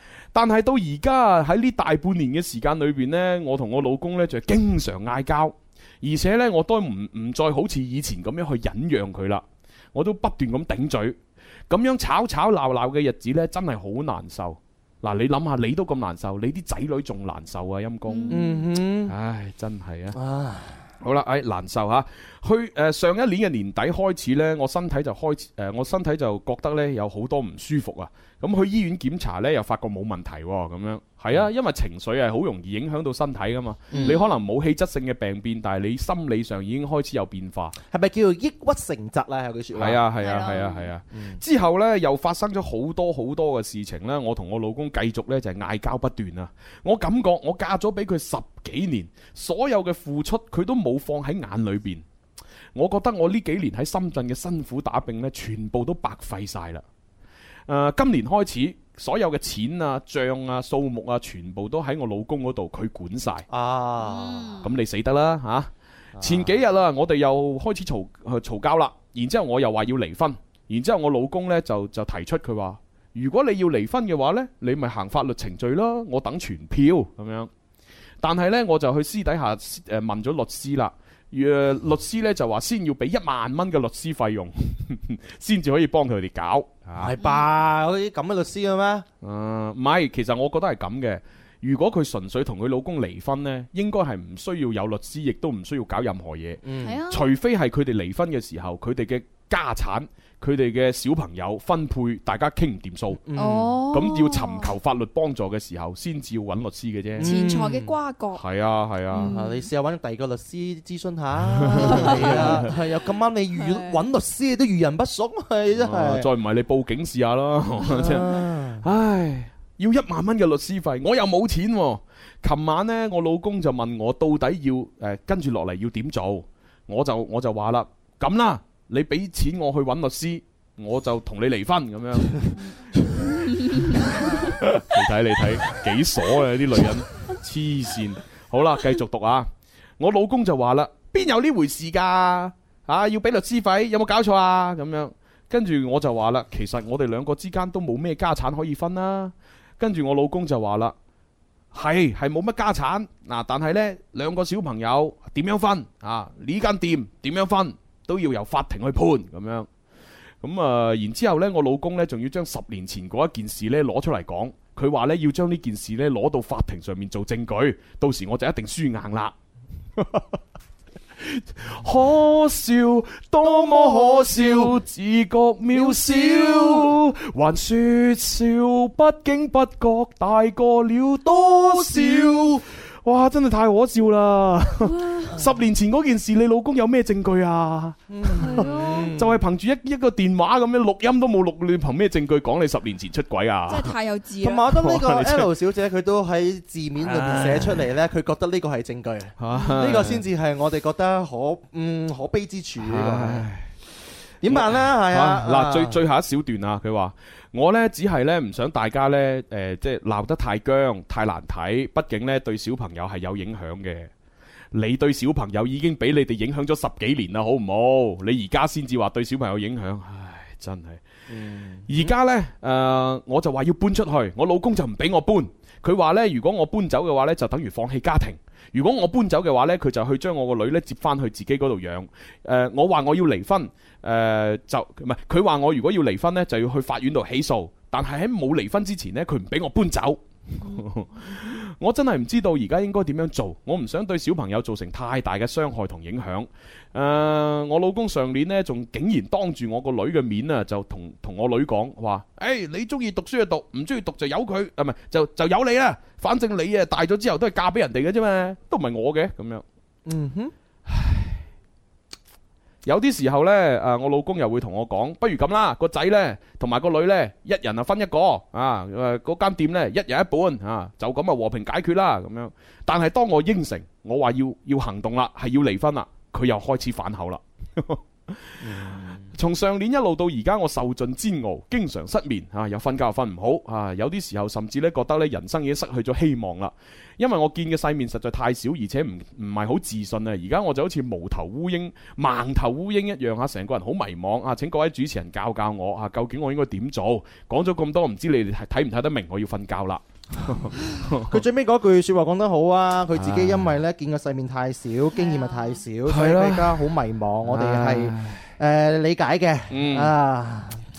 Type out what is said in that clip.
但係到而家喺呢大半年嘅時間裏邊呢，我同我老公呢就經常嗌交，而且呢，我都唔唔再好似以前咁樣去忍讓佢啦，我都不斷咁頂嘴，咁樣吵吵鬧鬧嘅日子呢，真係好難受。嗱，你諗下，你都咁難受，你啲仔女仲難受啊，陰公，嗯唉，真係啊。哼，啊，好啦，唉，難受吓。去誒、呃上一年嘅年底開始呢，我身體就開始誒、呃我身體就覺得呢有好多唔舒服啊。咁去醫院檢查呢，又發覺冇問題喎、咁樣係啊，因為情緒係好容易影響到身體噶嘛。嗯你可能冇氣質性嘅病變，但係你心理上已經開始有變化。係咪叫做抑鬱成疾啊？有句説話。係，啊係啊係咯係啊係啊嗯！之後呢，又發生咗好多好多嘅事情呢，我同我老公繼續呢，就係嗌交不斷啊！我感覺我嫁咗俾佢十幾年，所有嘅付出佢都冇放喺眼裏邊。我覺得我呢幾年喺深圳嘅辛苦打拼呢，全部都白費晒啦。誒、今年開始，所有嘅錢啊、帳啊、數目啊，全部都喺我老公嗰度，佢管晒。啊，咁你死得啦吓！前幾日啦，我哋又開始嘈呃嘈交啦，然之後我又話要離婚，然之後我老公呢就就提出佢話：如果你要離婚嘅話呢，你咪行法律程序啦，我等傳票咁樣。但係呢，我就去私底下誒問咗律師啦。呃律師呢就話先要俾一萬蚊嘅律師費用， 先至可以幫佢哋搞。啊係吧？嗰啲咁嘅律師嘅咩？啊，唔係，其實我覺得係咁嘅。如果佢純粹同佢老公離婚呢，應該係唔需要有律師，亦都唔需要搞任何嘢，嗯係啊，除非係佢哋離婚嘅時候，佢哋嘅家產、佢哋嘅小朋友分配，大家傾唔掂數。嗯哦咁要尋求法律幫助嘅時候，先至要揾律師嘅啫。錢財嘅瓜葛。係啊係啊，啊你試下揾第二個律師諮詢下，係啊，係又咁啱你遇揾律師你都遇人不淑，係啊真啊係。再唔係你報警試下啦，啊真係唉，要一萬蚊嘅律師費，我又冇錢喎、琴晚呢，我老公就問我到底要誒、呃跟住落嚟要點做，我就我就話啦，咁啦，你俾錢我去揾律師，我就同你離婚咁樣。 你睇你睇，幾傻啊！啲女人黐線。好啦，繼續讀啊！我老公就話啦，邊有呢回事㗎？啊，要俾律師費，有冇搞錯啊？咁樣。跟住我就話啦，其實我哋兩個之間都冇咩家產可以分啦、跟住我老公就話啦，係係冇乜家產嗱，但係呢兩個小朋友點樣分啊？呢間店點樣分都要由法庭去判咁樣。咁啊、然之後呢，我老公呢仲要將十年前嗰一件事呢攞出嚟講，佢話呢要將呢件事呢攞到法庭上面做證據，到時我就一定輸硬啦。可笑，多麼可笑，自覺渺小，還說笑，不經不覺大個了多少？哇，真係太可笑啦！十年前嗰件事，你老公有咩證據啊？就嗯係憑住一一個電話咁樣錄音都冇錄，你憑咩證據講你十年前出軌真係啊？太幼稚同啦！埋我覺得呢個哇你真係 L 小姐佢都喺字面裏面寫出嚟呢，佢覺得呢個係證據，啊呢個先至係我哋覺得可嗯可悲之處。呢個係唉點辦呢？係啊啊，嗱，最最後一小段啊，佢話我呢，只係呢，唔想大家呢，誒、即係鬧得太僵、太難睇，畢竟呢，對小朋友係有影響嘅。你對小朋友已經俾你哋影響咗十幾年啦，好唔好？你而家先至話對小朋友影響，唉，真係。嗯而家呢，誒、我就話要搬出去，我老公就唔俾我搬。佢話呢，如果我搬走嘅話呢，就等於放棄家庭；如果我搬走嘅話呢，佢就去將我個女呢接翻去自己嗰度養。誒、我話我要離婚，誒、呃就唔係佢話我如果要離婚呢，就要去法院度起訴。但係喺冇離婚之前呢，佢唔俾我搬走。 我真係唔知道而家應該點樣做，我唔想對小朋友造成太大嘅傷害同影響。誒、我老公上年呢，仲竟然當住我個女嘅面啊，就同同我女講話：，誒、你中意讀書就讀，唔中意讀就由佢，啊唔係就就由你啦。反正你啊大咗之後都係嫁俾人哋嘅啫嘛，都唔係我嘅咁樣。嗯哼，有啲時候呢，誒、我老公又會同我講，不如咁啦，個仔呢，同埋個女呢，一人啊分一個啊，誒、嗰間店呢，一人一半啊，就咁啊和平解決啦咁樣。但係當我應承，我話要要行動啦，係要離婚啦，佢又開始反口啦。從上年一路到而家，我受盡煎熬，經常失眠啊，有瞓覺又瞓唔好啊，有啲時候甚至呢覺得呢人生已經失去咗希望啦。因為我見嘅世面實在太少，而且唔唔係好自信啊。而家我就好似無頭烏蠅、盲頭烏蠅一樣啊，成個人好迷茫啊！請各位主持人教教我啊，究竟我應該點做？講咗咁多，唔知你哋睇睇唔睇得明？我要瞓覺啦。佢最尾嗰句説話講得好啊！佢自己因為呢見個世面太少，經驗咪太少，所以佢而家好迷茫。我哋係誒理解嘅嗯啊。